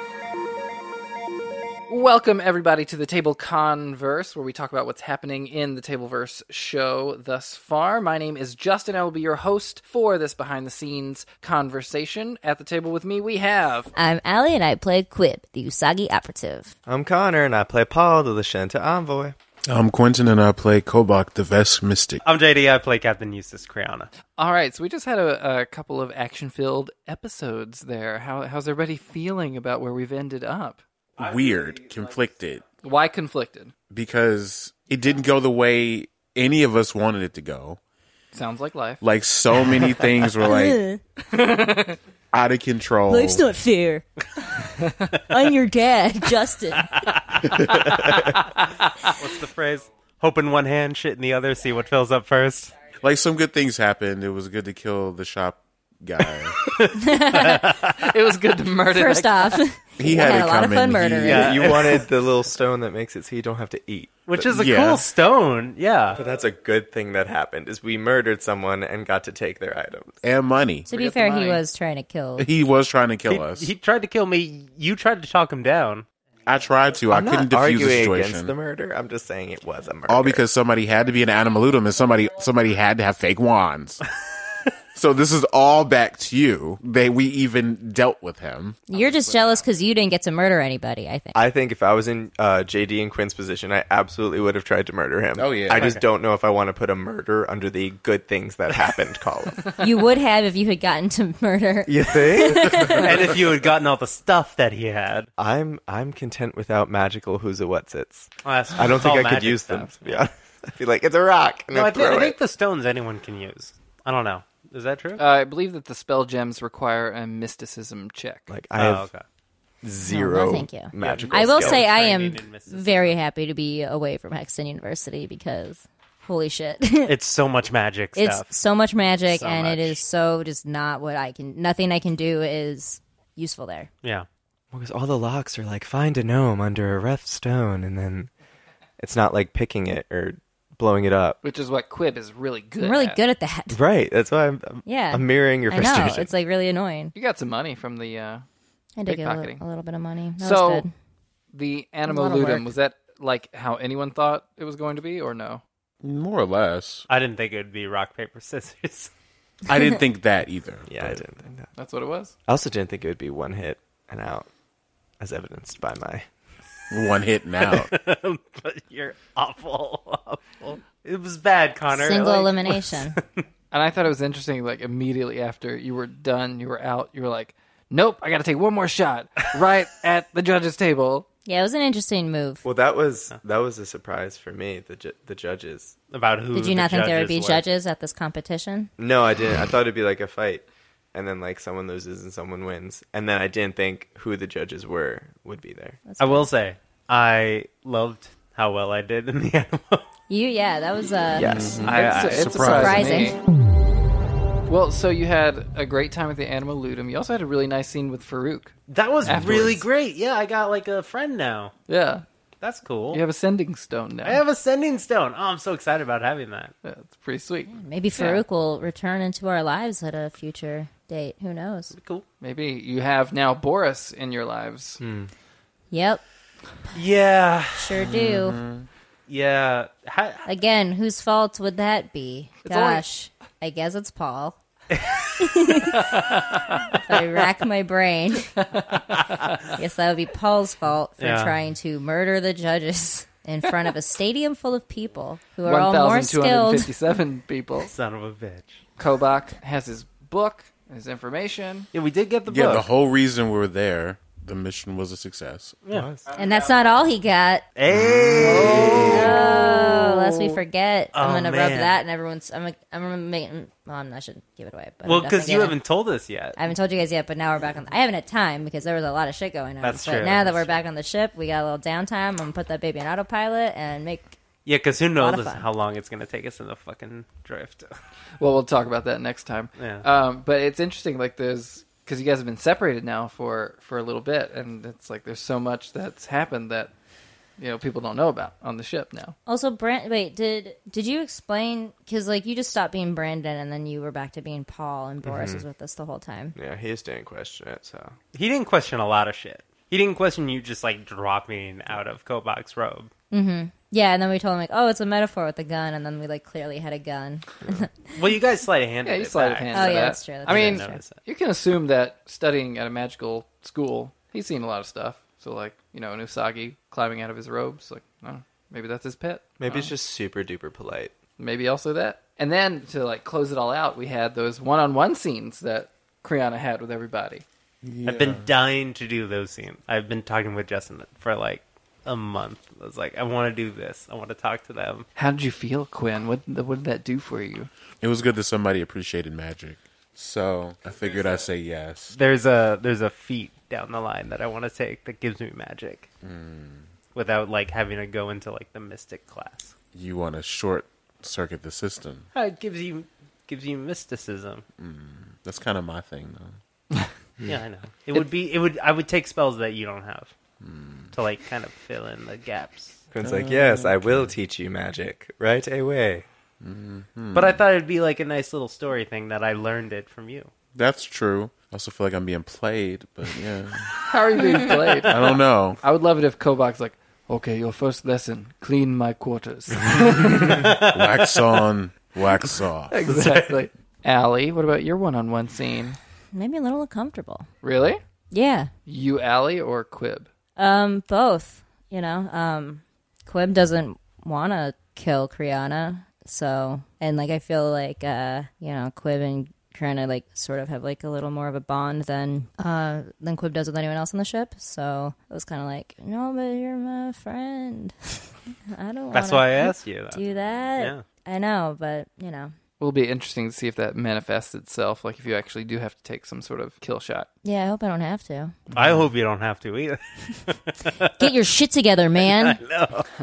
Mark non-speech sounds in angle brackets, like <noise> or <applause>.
Welcome everybody to the Table Converse, where we talk about what's happening in the Tableverse show thus far. My name is Justin. I will be your host for this behind-the-scenes conversation. At the table with me, we have I'm Allie, and I play Quib, the Usagi operative. I'm Connor, and I play Paul, the Lashenta envoy. I'm Um, Quentin, and I play Kobach, the Vest Mystic. I'm JD. I play Captain Eustace Creana. All right, so we just had a, a couple of action-filled episodes there. How, how's everybody feeling about where we've ended up? Weird, conflicted, Why conflicted? because it didn't go the way any of us wanted it to go. Sounds like life. Like, <laughs> so many things were like out of control. Life's not fair. I'm your dad, Justin. What's the phrase? Hope in one hand, shit in the other. See what fills up first. Like, some good things happened. It was good to kill the shop <laughs> guy. It was good to murder. First that- off, He had, Had it a lot of coming. fun murdering. He- You wanted the little stone that makes it so you don't have to eat. Which is a Yeah. cool stone. Yeah. But that's a good thing that happened is we murdered someone and got to take their items. and money. to be up the fair, money. he was trying to <laughs> kill. He was trying to kill He, us. he tried to kill me. You tried to talk him down. I tried to. I I'm not couldn't defuse the arguing situation. against the murder. I'm just saying it was a murder. all because somebody had to be an animaludum and somebody somebody had to have fake wands. so this is all back to you. They we even dealt with him. You're just jealous because you didn't get to murder anybody. I think. I think if I was in uh, JD and Quinn's position, I absolutely would have tried to murder him. Oh, yeah. I just don't know if I want to put a murder under the good things that happened <laughs> <laughs> column. You would have if you had gotten to murder. you think? and if you had gotten all the stuff that he had, <laughs> I'm I'm content without magical who's a what's it's. Well, that's- I don't it's all think I could magic use them. stuff. To be honest. <laughs> I'd be like, it's a rock. And No, I, I'd thi- I throw think it. the stones anyone can use. I don't know. Is that true? Uh, I believe that the spell gems require a mysticism check. Like I oh, have okay. zero. No, thank you. Magical. I will skills. say uh, I Training am in mysticism. very happy to be away from Hexton University because holy shit, It's so much magic <laughs> it's stuff. so much magic So and it much. is so just not what I can. Nothing I can do is useful there. yeah. Because all the locks are like, find a gnome under a rough stone, and then it's not like picking it or blowing it up. Which is what Quib is really good. I'm really at. good at that. <laughs> Right. That's why I'm, I'm, Yeah, I'm mirroring your I know frustration. it's like really annoying. You got some money from the uh, I did get a Pickpocketing. little, a little bit of money. That so was good. the lot of animaludum work. was that like how anyone thought it was going to be or no More or less. I didn't think it would be rock, paper, scissors. <laughs> I didn't think that either. <laughs> yeah, I didn't think that. that's what it was I also didn't think it would be one hit and out, as evidenced by my. One hit and out. but you're awful, awful. It was bad, Connor. Single Like- <laughs> elimination. and i thought it was interesting like immediately after you were done you were out you were like nope i gotta take one more shot right <laughs> at the judge's table yeah, it was an interesting move. <laughs> Well, that was that was a surprise for me. The ju- the judges. about who Did the you not think there would be were. judges at this competition? No, I didn't. I thought it'd be like a fight, and then like someone loses and someone wins, and then I didn't think who the judges were would be there. I will say, I loved how well I did in the <laughs> animal. You, yeah, that was uh, Yes. Mm-hmm. I, I- it's, it's Surprising. surprising well so you had a great time at the animaludum you also had a really nice scene with farouk that was Afterwards. really great. Yeah, I got like a friend now. yeah That's cool. you have a sending stone now I have a sending stone. Oh, I'm so excited about having that. yeah, it's pretty sweet Maybe Farouk will return into our lives at a future date. Who knows? Cool. maybe you have now boris in your lives Hmm. Yep, Yeah, sure do. Mm-hmm. yeah. Ha- Again, whose fault would that be? only- Gosh, I guess it's Paul. if I rack my brain, yes, that would be Paul's fault for Yeah. trying to murder the judges in front of a stadium full of people who are all more skilled. 1257 people son of a bitch. Kobach has his book, his information. Yeah, we did get the Yeah, book. the whole reason we were there The mission was a success. Yeah. And that's not all he got. Hey. Oh, lest we forget, I'm Oh, gonna rub man. that, and everyone's. I'm. I'm gonna make. mm, Well, I'm not. Shouldn't give it away. But I'm Well, definitely because you gonna- haven't told us yet. Mm-hmm. I haven't told you guys yet, but now we're back on. I haven't had time because there was a lot of shit going on. That's but true, Now that that's we're back on the ship, we got a little downtime. I'm gonna put that baby on autopilot and make. Yeah, because who lot of knows fun. how long it's going to take us in the fucking drift. <laughs> Well, we'll talk about that next time. Yeah. Um, but it's interesting, like there's because you guys have been separated now for for a little bit, and it's like there's so much that's happened that you know people don't know about on the ship now. Also, Brand. Wait, did did you explain? Because like you just stopped being Brandon, and then you were back to being Paul, and Mm-hmm. Boris was with us the whole time. Yeah, he just didn't question it. So he didn't question a lot of shit. He didn't question you just like dropping out of Kobach's robe. Yeah, and then we told him like, oh, it's a metaphor with a gun, and then we like clearly had a gun. Well, you guys sleight of handed Yeah, you it sleight of back. hand. Oh, to yeah, that. that's true, that's I true, mean, that's true. you can assume that studying at a magical school, he's seen a lot of stuff. So like you know, an Usagi climbing out of his robes, like oh, maybe that's his pet. maybe it's just super duper polite. maybe also that. And then to like close it all out, we had those one-on-one scenes that Kriana had with everybody. I've been dying to do those scenes. I've been talking with Justin for like a month. I was like, I want to do this. I want to talk to them. How did you feel, Quinn? What what did that do for you? It was good that somebody appreciated magic. So I figured I'd say yes. There's a there's a feat down the line that I want to take that gives me magic, Hmm. without like having to go into like the mystic class. You want to short circuit the system. Uh, It gives you gives you mysticism. That's kind of my thing, though. Yeah, I know. It would be. It would. I would take spells that you don't have to like kind of fill in the gaps. Quinn's like, yes, I will teach you magic right away. But I thought it'd be like a nice little story thing that I learned it from you. That's true. I also feel like I'm being played, but yeah. <laughs> How are you being played? I don't know. I would love it if Kobach's like, okay, your first lesson, clean my <laughs> quarters. Wax on, wax off. exactly. Allie, what about your one-on-one scene? Made me a little uncomfortable. Really? Yeah, You, Allie, or Quib? Um, both. You know, um, Quib doesn't want to kill Kriana, so and like I feel like uh, you know, Quib and Kriana like sort of have like a little more of a bond than uh than Quib does with anyone else on the ship. So it was kind of like, no, but you're my friend. <laughs> I don't. That's wanna why I asked you. That. do that. Yeah. I know, but you know, Will be interesting to see if that manifests itself. Like if you actually do have to take some sort of kill shot. yeah. I hope I don't have to I hope you don't have to either. <laughs> get your shit together, man.